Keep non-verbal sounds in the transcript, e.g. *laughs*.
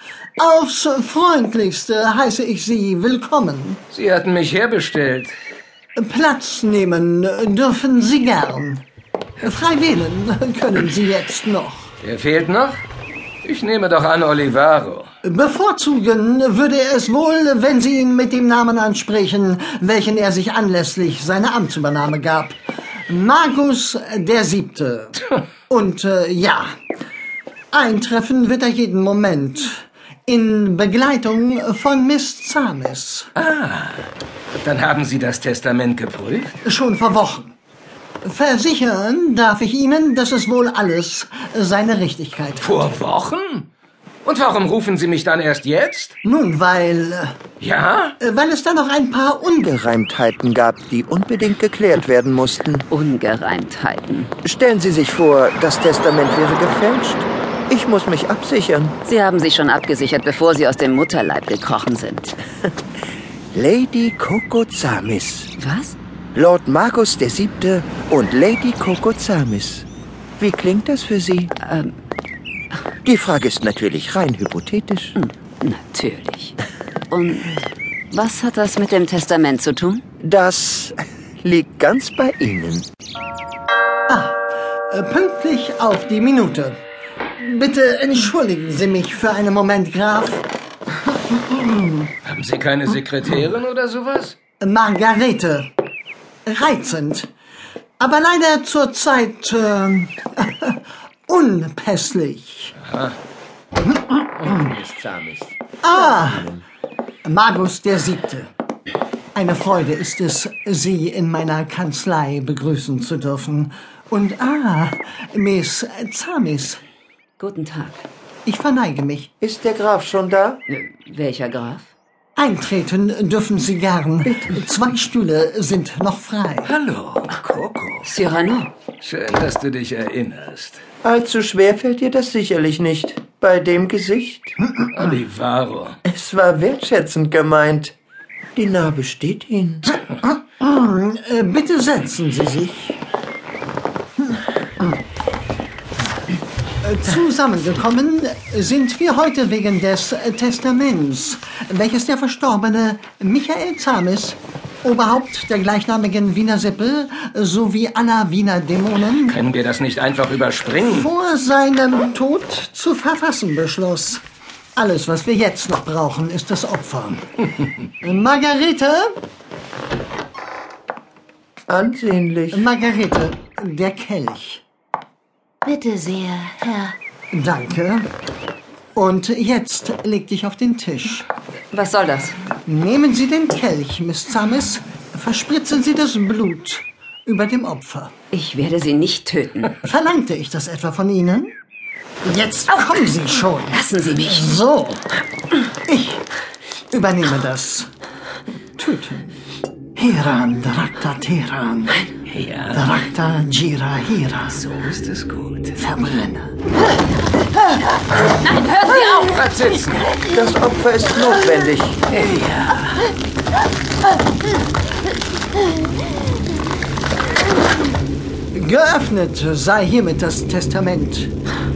Aufs freundlichste heiße ich Sie willkommen. Sie hatten mich herbestellt. Platz nehmen dürfen Sie gern. Frei wählen können Sie jetzt noch. Wer fehlt noch? Ich nehme doch an Olivaro. Bevorzugen würde er es wohl, wenn Sie ihn mit dem Namen ansprechen, welchen er sich anlässlich seiner Amtsübernahme gab. Markus der Siebte. Und äh, ja, eintreffen wird er jeden Moment. In Begleitung von Miss Zames. Dann haben Sie das Testament geprüft? Schon vor Wochen. Versichern darf ich Ihnen, dass es wohl alles seine Richtigkeit hat. Vor Wochen? Und warum rufen Sie mich dann erst jetzt? Nun, weil... Ja? äh, Weil es da noch ein paar Unge... Gereimtheiten gab, die unbedingt geklärt werden mussten. Ungereimtheiten. Stellen Sie sich vor, das Testament wäre gefälscht. Ich muss mich absichern. Sie haben sich schon abgesichert, bevor Sie aus dem Mutterleib gekrochen sind. Lady Kokozamis. Was? Lord Markus der Siebte und Lady Kokozamis. Wie klingt das für Sie? Die Frage ist natürlich rein hypothetisch. Natürlich. Und was hat das mit dem Testament zu tun? Das *laughs* liegt ganz bei Ihnen. Äh, Pünktlich auf die Minute. Bitte entschuldigen Sie mich für einen Moment, Graf. Haben Sie keine Sekretärin oder sowas? Margarete. Reizend. Aber leider zurzeit äh, *laughs* unpässlich. Ah. Miss Zamis. Magus der Siebte. Eine Freude ist es, Sie in meiner Kanzlei begrüßen zu dürfen. Und ah, Miss Zamis, Guten Tag. ich verneige mich. Ist der Graf schon da? Welcher Graf? Eintreten dürfen Sie gern. Zwei Stühle sind noch frei. Hallo, Coco. Cyrano. Schön, dass du dich erinnerst. Allzu schwer fällt dir das sicherlich nicht. Bei dem Gesicht. Olivaro. Es war wertschätzend gemeint. Die Narbe steht Ihnen. Äh, Bitte setzen Sie sich. Hm. Äh, Zusammengekommen sind wir heute wegen des Testaments, welches der verstorbene Michael Zames, Oberhaupt der gleichnamigen Wiener Sippel sowie aller Wiener Dämonen, Können wir das nicht einfach überspringen? vor seinem Tod zu verfassen beschloss. Alles, was wir jetzt noch brauchen, ist das Opfer. Margarete, Ansehnlich. Margarete, der Kelch. Bitte sehr, Herr. Danke. Und jetzt leg dich auf den Tisch. Was soll das? Nehmen Sie den Kelch, Miss Zamis. Verspritzen Sie das Blut über dem Opfer. Ich werde Sie nicht töten. Verlangte ich das etwa von Ihnen? Jetzt kommen Sie schon. Lassen Sie mich. So, ich übernehme das. Töten. Heran, Drakta Teran, Ja, Drakta Jira Hira. so ist es gut. Verbrenne. Bleib sitzen. Das Opfer ist notwendig. Geöffnet sei hiermit das Testament,